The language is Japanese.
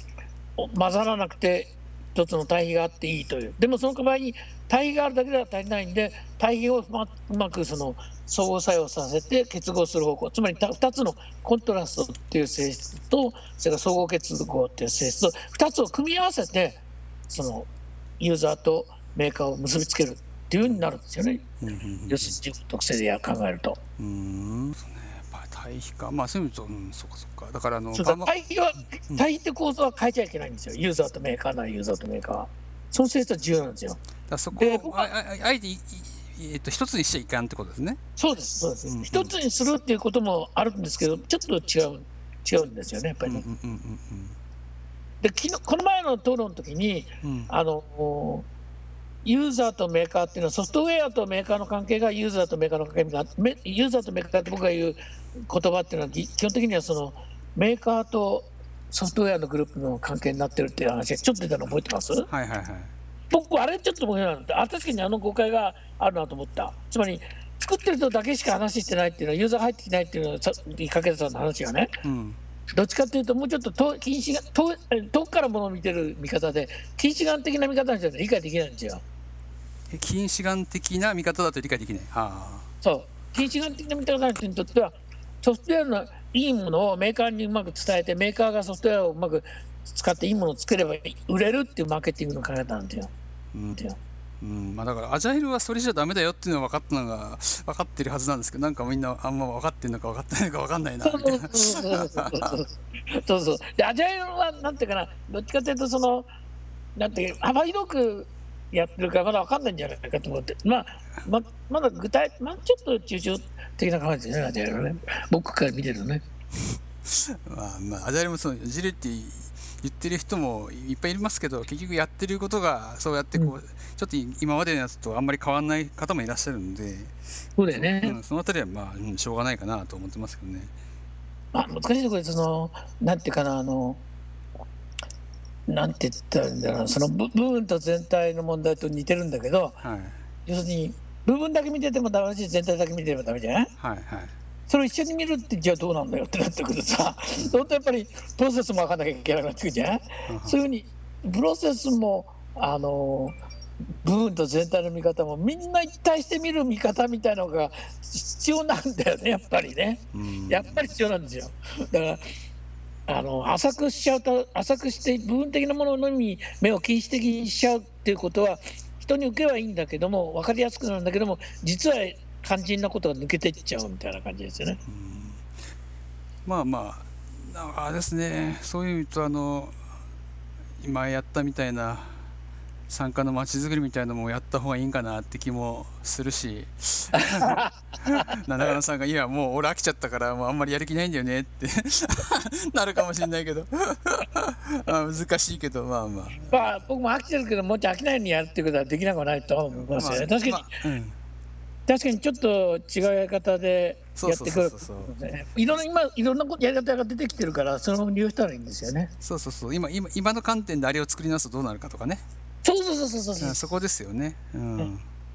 お混ざらなくて一つの対比があっていいというでもその場合に対比があるだけでは足りないんで対比をうまうまくその相互作用させて結合する方向つまりた2つのコントラストっていう性質とそれから相互結合っていう性質と2つを組み合わせてそのユーザーとメーカーを結びつけるっていうふうになるんですよねうんうんうん要するに自己特性でや考えると。うーんそうねやっぱ対比かまあそういう意味とうんそっかそっかだからあのそうバだーマ対比は対比って構造は変えちゃいけないんですよユーザーとメーカーならユーザーとメーカーはその性質は重要なんですよだそこでをああああえていいえっと一つにしちゃいかんってことですねそうですそうです、うんうん一つにするっていうこともあるんですけどちょっと違う違うんですよねやっぱうりんうね、んうんで昨日この前の討論の時にうんうんあのユーザーとメーカーっていうのはソフトウェアとメーカーの関係がユーザーとメーカーの関係がめユーザーとメーカーって僕が言う言葉っていうのは基基本的にはそのメーカーとソフトウェアのグループの関係になってるっていう話がちょっと出たの覚えてますはいはいはい僕あれちょっと面白いなってあ確かにあの誤解があるなと思ったつまり作ってる人だけしか話してないっていうのはユーザー入ってきてないっていうのはさっき掛田さんの話がねうんどっちかっていうともうちょっと遠近視が遠え遠くからものを見てる見方で近視眼的な見方の人は理解できないんですよえ近視眼的な見方だと理解できないあそう近視眼的な見方の人にとってはソフトウェアのいいものをメーカーにうまく伝えてメーカーがソフトウェアをうまく使っていいものを作れば売れるっていうマーケティングの考え方なんですよ。ーうんですようんまあだからアジャイルはそれじゃダメだよっていうのは分かったのが分かってるはずなんですけどなんかみんなあんま分かってんのか分かってないのか分かんないなみたいなそうそう。で、アジャイルは、なんていうかな、どっちかというと、その、なんていうか幅広くやってるから、まだわかんないんじゃないかと思って、まあ、ままだ具体、まあ、ちょっと抽象的な感じですね、アジャイルはね。僕から見てるとね。まあまあアジャイルもそのいじるって言ってる人もいっぱいいますけど結局やってることがそうやってこう、ちょっと今までのやつとあんまり変わんない方もいらっしゃるんで、そうだよね。うん、そのあたりはまあ、うんしょうがないかなと思ってますけどね。まあ、難しいところで、その、なんていうかな、あの、なんて言ったらいいんだろうな、その部部分と全体の問題と似てるんだけど、はい要するに、部分だけ見ててもダメだし、全体だけ見ててもダメじゃないはいはい。それを一緒に見るってじゃあどうなんだよってなってくるとさ本当やっぱりプロセスも分かんなきゃいけなくなってくるじゃないうんうんそういうふうにプロセスもあの部分と全体の見方もみんな一体して見る見方みたいなのが必要なんだよねやっぱりねうんやっぱり必要なんですよだからあの浅くしちゃうと浅くして部分的なもののみ目を禁止的にしちゃうっていうことは人に受けはいいんだけども分かりやすくなるんだけども実は肝心なことが抜けていっちゃうみたいな感じですよね。まあまあなんかあれですねそういう意味とあの今やったみたいな参加のまちづくりみたいなのもやった方がいいんかなって気もする し七川さんが「いやもう俺飽きちゃったからもうあんまりやる気ないんだよね」って なるかもしれないけど あ難しいけどまあまあまあ、僕も飽きてるけど、もうちょい飽きないようにやるっていうことはできなくはないとは思いますよまね。あ確かに、まあうん確かにちょっと違うやり方でそうやっそうてそくうるそうそういろんな今いろんなことやり方が出てきてるからその利用したらいいんですよねそうそうそう今今今の観点であれを作り直すとどうなるかとかね、そうそうそうそうそう、うんそこですよね、うんだか